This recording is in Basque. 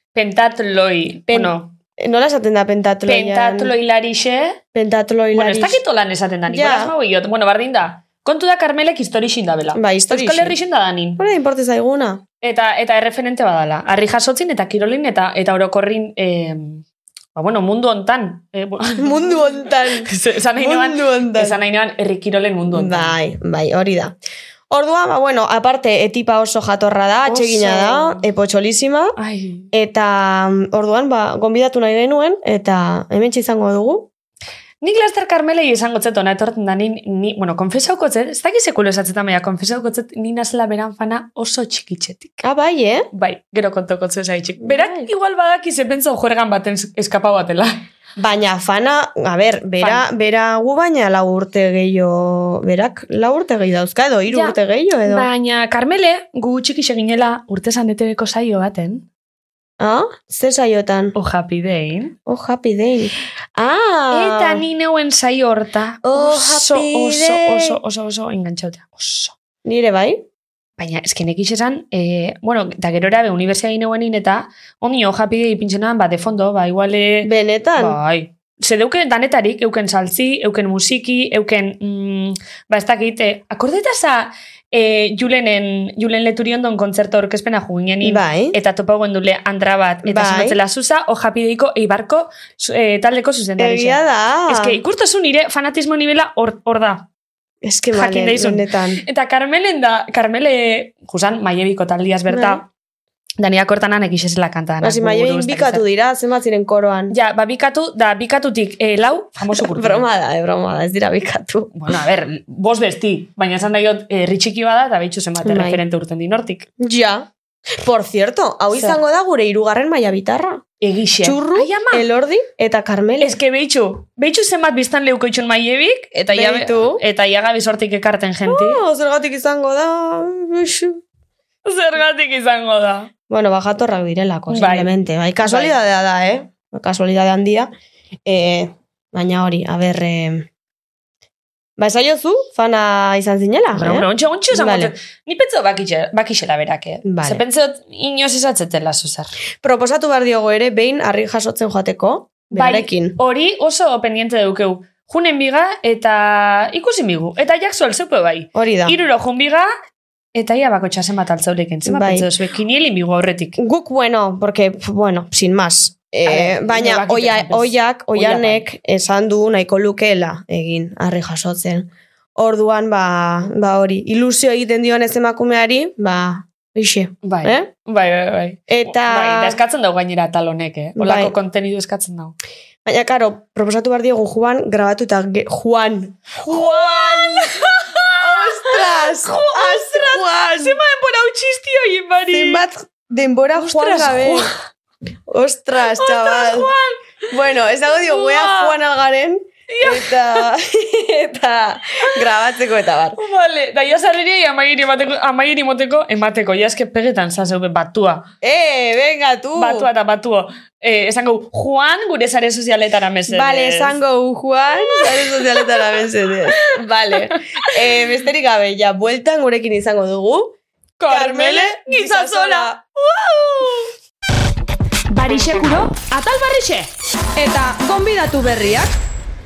Pentatloi. Pen- bueno, Eh, Nola esaten da pentatloian? pentatloi larixe. Pentatloi Bueno, ez lariz. dakit lan esaten da, Ja. Nikolas Mauillot. Bueno, bardin da. Kontu da Karmelek historixin da bela. Ba, historixin. Euskal Herrixin da danin. Hora inporte zaiguna. Eta, eta erreferente badala. Arri jasotzin eta kirolin eta eta orokorrin... Eh, ba, bueno, mundu hontan. Eh, bu- Mundu ontan. esan nahi neban, Mundu ontan. esan nahi neban, herri kirolen mundu hontan. Bai, bai, hori da. Orduan, ba, bueno, aparte, etipa oso jatorra da, Oso. atsegina da, epotxolisima, Ai. eta mm, orduan, ba, gonbidatu nahi genuen, eta hemen izango dugu. Nik laster Carmelei izango txet ona etorten da, ni, ni bueno, konfesauko txet, ez dakit sekulo esatzetan baina, konfesauko txet, ni nazela beran fana oso txikitxetik. Ah, bai, eh? Bai, gero kontoko txet zaitxik. Berak Bai. igual badaki zepentza juergan baten eskapa batela. Baina fana, a ber, bera, bera gu baina lau urte gehiago, berak lau urte gehiago dauzka edo, hiru Ja, Bai. urte gehiago edo. Baina, Carmele, gu txiki seginela urtesan etebeko saio baten. Ah, ze saiotan? O happy dayn. Oh, happy day. Ah! Eta ni neuen saio horta. Oh, oso, happy oso, day. oso, oso, oso, engantxauta. Oso. Nire bai? Baina, esken ekiz esan, e, bueno, eta gerora be, universia gine guenin, eta onio japide ipintzenan, ba, de fondo, ba, iguale, Benetan? bai. Ze deuken danetarik, euken saltzi, euken musiki, euken, mm, ba, ez dakit, e, akordetaza e, Julenen, Julen Leturiondon kontzertu aurkezpena juginenin, bai. eta topa duele andra bat, eta Bai. bai. zuza, ojapideiko eibarko zu- e, taldeko zuzendari. Egia da. Ez que ikustozu nire fanatismo nivela hor hor da. Es que jakin malen, daizun. benetan. Eta Carmelen da, Carmele, Jusan, maiebiko taldiaz berta, Bai. Dania kortanan egixezela kanta. Basi, maio Ba, bikatu dira, zenbat ziren koroan. Ja, ba, bikatu, da, bikatutik eh, lau, famoso kurtu. broma da, eh, broma da, ez dira bikatu. Bueno, a ber, bos besti, baina esan eh, daiot herri txiki bada eta behitxu zenbat Bai. referente urten dinortik. Ja. Por cierto, hau Zer? izango da gure hirugarren maila bitarra. Egixe. Txurru, Ai, ama! Elordi eta Carmele. Ez que behitxu, behitxu zenbat biztan leuko itxun maiebik, eta ia, Behitu. eta ia gabi sortik ekarten jenti. Oh, zergatik izango da. uxu. Zergatik izango da. Bueno, bajatorrak direlako, Bai. simplemente. Bai, kasualidadea da, eh? Kasualidade handia. Eh, baina hori, a ber... Eh... Ba, esaiozu, fana izan zinela, Bueno, eh? bueno, ontsa, ontsa esan Vale. vale. Ni pentsa bakitxe- bakixela berak, eh? Vale. Ze pentsa inoz ezatzetela zuzer. Proposatu behar diogo ere, behin harri jasotzen joateko, Bai. berarekin. Hori oso pendiente daukeu. Junen biga eta ikusi migu. Eta jak zuel zeupe bai. Hori da. Iruro jun biga eta ia bako txasen bat altzaurekin. Zema Bai. bai. pentsa duzu, kinieli migu aurretik. Guk, bueno, porque, pf, bueno, sin más. Eh, ver, baina, erabakite oia, batez. oiak, Oia bai. oianek esan du nahiko lukela egin, harri jasotzen. Orduan, ba, ba hori, ilusio egiten dion ez emakumeari, ba, ixe, Bai. eh? Bai, bai, bai. Eta, Bai, eta eskatzen dau gainera talonek, eh? Olako Bai. kontenidu eskatzen dau. baina, karo, proposatu behar diogu Juan, grabatu eta ge, Juan. Juan! Ostras! Ostras! Juan! Zema denbora utxizti hoien bari. Zenbat denbora Juan Ostras, gabe. Juan. Ostras, chaval. Bueno, ez dago dio, guea Ua. Juan algaren. Eta, eta grabatzeko eta bar. Vale, da ia zarriri amaieri, bateko, amaieri moteko emateko. Ja, eske pegetan zazeupe batua. Eh, venga, tu. Batua eta batuo. Eh, esango, Juan gure zare sozialetara mesedez. Vale, esango hu, Juan, zare sozialetara mesedez. Vale. Eh, besterik gabe, ja, bueltan gurekin izango dugu. Carmele Gizazola. Barixekuro, atal barrixe! Eta gonbidatu berriak.